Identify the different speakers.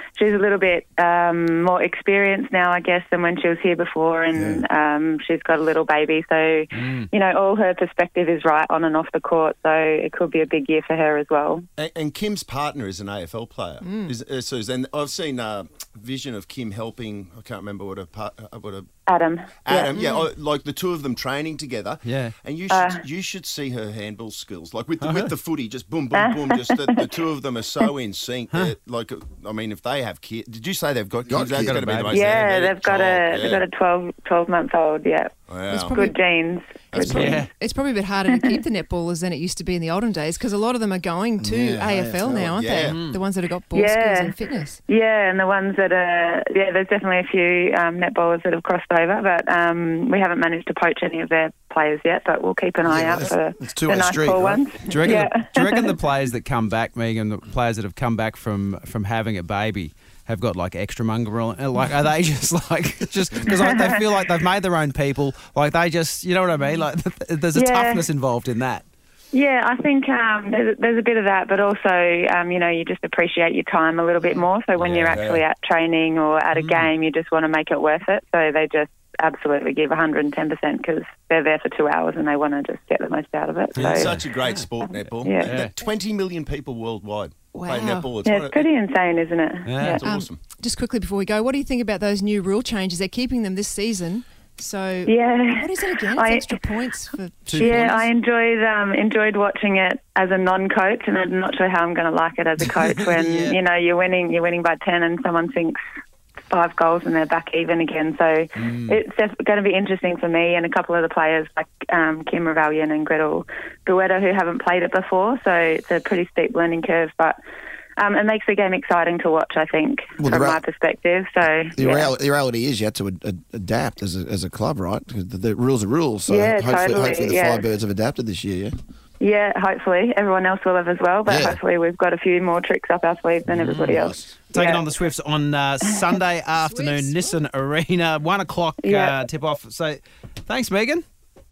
Speaker 1: she's a little bit um, more experienced now, I guess, than when she was here before. And um, she's got a little baby, so you know all her perspective is right on and off the court. So it could be a big year for her as well.
Speaker 2: And, and Kim's partner is an AFL player,
Speaker 3: Mm.
Speaker 2: is, uh, Suze. And I've seen uh, vision of Kim helping. I can't remember what a part, uh, what a
Speaker 1: Adam.
Speaker 2: Adam. Yeah,
Speaker 3: Mm.
Speaker 2: oh, like the two of them training together.
Speaker 4: Yeah.
Speaker 2: And you should you should see her handball skills. Like with the, with the footy, just boom, boom, boom. Just the, the two of them are so in sync. that Like I mean, if they have kids, did you say they've got
Speaker 5: Got
Speaker 2: kids? That's
Speaker 5: kids.
Speaker 2: going to be the most.
Speaker 1: Yeah,
Speaker 2: energetic
Speaker 1: they've got a
Speaker 2: child.
Speaker 1: they've
Speaker 2: Yeah.
Speaker 1: got a 12, 12 month old. Yeah,
Speaker 2: Wow.
Speaker 3: It's probably
Speaker 1: good genes.
Speaker 3: it's probably,
Speaker 4: Yeah.
Speaker 3: it's probably a bit harder to keep the netballers than it used to be in the olden days because a lot of them are going to
Speaker 5: Yeah,
Speaker 3: AFL now, aren't
Speaker 2: yeah.
Speaker 3: they? The ones that have got ball
Speaker 1: Yeah.
Speaker 3: skills and fitness.
Speaker 1: Yeah, and the ones that are yeah, there's definitely a few um, netballers that have crossed over, but um, we haven't managed to poach any of their players yet. But we'll keep an eye out
Speaker 5: that's-
Speaker 1: for
Speaker 5: it's
Speaker 1: the
Speaker 5: two-way
Speaker 1: nice
Speaker 5: street,
Speaker 1: cool
Speaker 5: right?
Speaker 1: ones.
Speaker 4: Do you, reckon
Speaker 1: Yeah.
Speaker 4: the, do you reckon the players that come back, Megan, the players that have come back from, from having a baby, have got like extra mongrel? uh, Like, are they just like just because like, they feel like they've made their own people? Like they just, you know what I mean? Like there's a
Speaker 1: Yeah.
Speaker 4: toughness involved in that.
Speaker 1: Yeah, I think um, there's, there's a bit of that, but also um, you know you just appreciate your time a little bit more. So when you're
Speaker 2: Yeah.
Speaker 1: actually at training or at a game, you just want to make it worth it. So they just absolutely give 110 percent because they're there for two hours and they want to just get the most out of it. So
Speaker 2: It's such a great sport, netball.
Speaker 1: Yeah.
Speaker 2: And that 20 million people worldwide play
Speaker 3: Wow.
Speaker 2: netball.
Speaker 1: yeah,
Speaker 2: one of-
Speaker 1: it's pretty insane, isn't it?
Speaker 4: Yeah.
Speaker 2: It's awesome.
Speaker 3: Just quickly before we go, what do you think about those new rule changes? They're keeping them this season. So
Speaker 1: Yeah.
Speaker 3: what is it again? It's
Speaker 1: I-
Speaker 3: extra points for
Speaker 1: yeah, I enjoyed um, enjoyed watching it as a non-coach, and I'm not sure how I'm going to like it as a coach when you know you're winning, you're winning by ten, and someone sinks five goals and they're back even again. So
Speaker 5: Mm.
Speaker 1: it's def- going to be interesting for me and a couple of the players like um, Kim Revallion and Gretel Duetta who haven't played it before. So it's a pretty steep learning curve, but. Um, it makes the game exciting to watch, I think,
Speaker 5: Well, the
Speaker 1: from
Speaker 5: ra-
Speaker 1: my perspective. So
Speaker 5: The,
Speaker 1: yeah.
Speaker 5: reality, the reality is you had to ad- ad- adapt as a, as a club, right? 'Cause The, the rules are rules. So
Speaker 1: Yeah,
Speaker 5: hopefully,
Speaker 1: totally,
Speaker 5: hopefully the
Speaker 1: yeah.
Speaker 5: Firebirds have adapted this year. Yeah.
Speaker 1: Yeah, hopefully everyone else will have as well, but
Speaker 5: Yeah. Mm.
Speaker 1: hopefully we've got a few more tricks up our sleeves than everybody else.
Speaker 4: Taking
Speaker 1: Yeah.
Speaker 4: on the Swifts on uh, Sunday afternoon, Nissan Arena, one o'clock
Speaker 1: Yeah.
Speaker 4: uh, tip off. So, thanks, Megan.